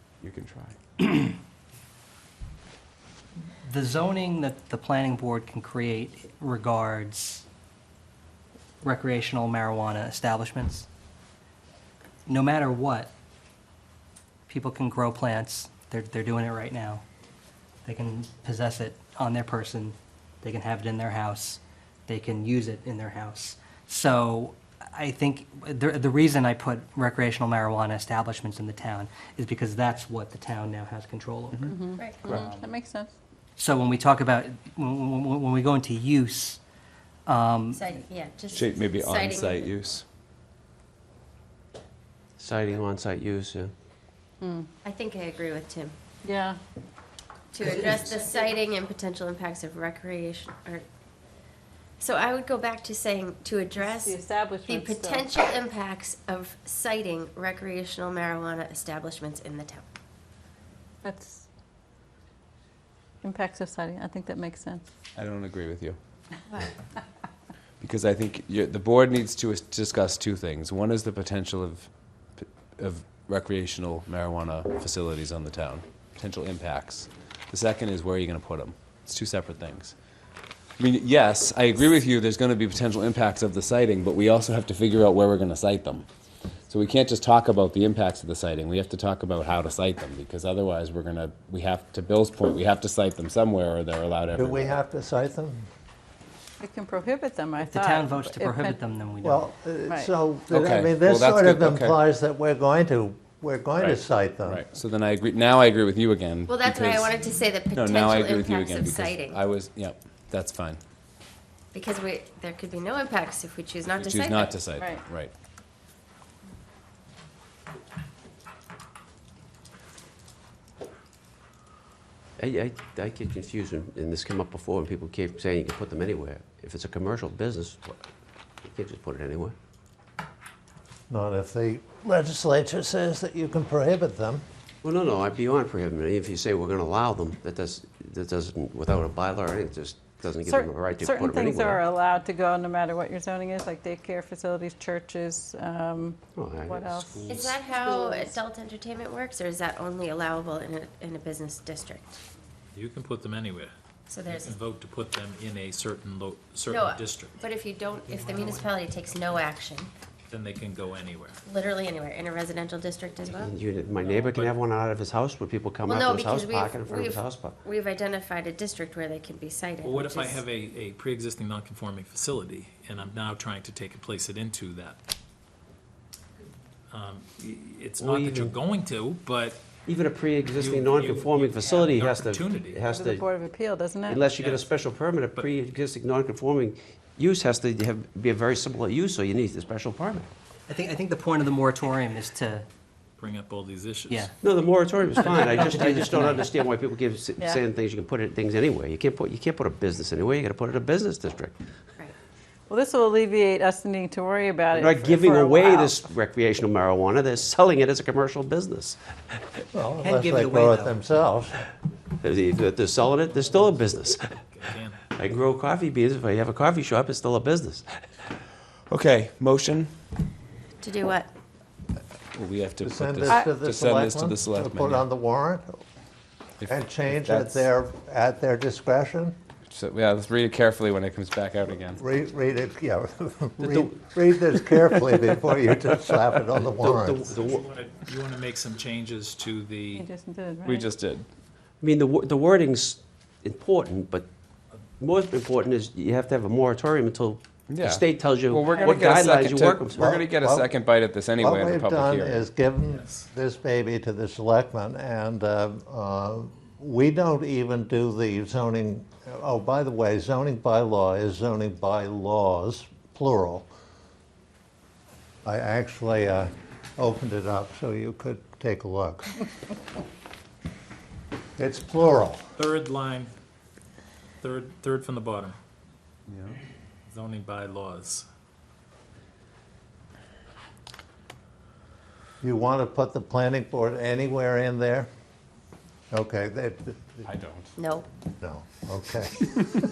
You can try. The zoning that the planning board can create regards recreational marijuana establishments. No matter what, people can grow plants, they're, they're doing it right now. They can possess it on their person, they can have it in their house, they can use it in their house. So I think, the, the reason I put recreational marijuana establishments in the town is because that's what the town now has control over. Right. Correct. That makes sense. So when we talk about, when, when, when we go into use, Site- yeah, just. Shape Um, maybe citing- on-site use. Citing on-site use, yeah. I think I agree with Tim. Yeah, To address the sighting and potential impacts of recreation, or, so I would go back to saying, to address the the establishment stuff. potential impacts of citing recreational marijuana establishments in the town. That's impact society. I think that makes sense. I don't agree with you. Because I think you the board needs to is- discuss two things. One is the potential of, of recreational marijuana facilities on the town, potential impacts. The second is where are you going to put them? It's two separate things. I mean, yes, I agree with you, there's going to be potential impacts of the sighting, but we also have to figure out where we're going to site them. So we can't just talk about the impacts of the sighting. We have to talk about how to site them because otherwise we're going to, we have, to Bill's point, we have to site them somewhere or they're allowed Do everywhere. we have to cite them? It can prohibit them, I if the thought. town votes to It prohibit pen- them, then we don't. Well, uh, Right. so, th- I Okay. mean, Well, this that's sort of good. Okay. implies that we're going to, we're going to Right. cite them. Right. So then I agree. Now I agree with you again. Well, that's why I because- wanted to say the No, now potential I agree with you impacts again of because citing. I was. Yep. That's fine. Because we, there could be no impacts if we choose not You to choose cite not them. to cite. Right. Right. right. I, I, I get confused, when- and this came up before, and people keep saying you can put them anywhere. If it's a commercial business, wha- you can't just put it anywhere. Not if the legislature says that you can prohibit them. Well, no, no, I'm beyond prohibiting. If you say we're gonna allow them, that does, that doesn't, without a bylaw, or anything, it just doesn't give them the Cer- right to put them Certain anywhere. things are allowed to go, no matter what your zoning is, like daycare facilities, churches, um, Oh, I- what else? schools. Is that how Schools. adult entertainment works, or is that only allowable in a, in a business district? You can put them anywhere. So You there's can vote to put them in a certain lo, No, certain district, But if you don't, if the municipality takes no action, then they can go anywhere. literally anywhere, in a residential district as well? You- My neighbor can have one out of his house, where people come Well, out no, to his because house, park it in we've, front of his we've, house, but. we've identified a district where they can be cited. Well, what which if I is- have a, a pre-existing non-conforming facility, and I'm now trying to take and place it into that? Um, i- It's Or not that you're even- going to, but Even a You- pre-existing you- non-conforming you have facility the has to, opportunity. has to the to, Board of Appeal, doesn't it? unless you get a Yes. special permit, a But- pre-existing non-conforming use has to have, be a very similar use, so you need a special permit. I think, I think the point of the moratorium is to, bring up all these issues. yeah. No, the moratorium is fine, I just, I just don't understand why people keep s- Yeah. saying things, you can put it, things anywhere. You can't put, you can't put a business anywhere, you gotta put it in a business district. Right. Well, this will alleviate us needing to worry about it. They're for- not giving for a away while. this recreational marijuana, they're selling it as a commercial business. Well, Can't unless give they it away, grow it though. themselves. They're they're selling it, they're still a business. Again, I grow coffee beans, if I have a coffee shop, it's still a business. Okay. Motion. To do what? Well, we have to, To put send this, this to the to send this to selectmen, the to selectmen. put yeah. on the warrant, If- and change at that's- their, at their discretion. So, yeah. Let's read it carefully when it comes back out again. Read, read it, yeah, read, read this carefully before you just slap it on the The- the- warrant. the wa- you wanna- You want to make some changes to You the, just did, right? We just did. I mean, the, wo- the wording's important, but most important is you have to have a moratorium until Yeah. the state tells you Well, we're going what to get a guidelines you second. work To, with. we're going to get a Well, second bite at this anyway What in the we've public done hearing. is given Yes. this baby to the selectmen, and uh, uh, we don't even do the zoning, oh, by the way, zoning bylaw is zoning bylaws, plural. I actually uh, opened it up so you could take a look. It's plural. third line, third, third from the bottom. Zoning bylaws. You want to put the planning board anywhere in there? Okay, that, I don't. No. no, okay.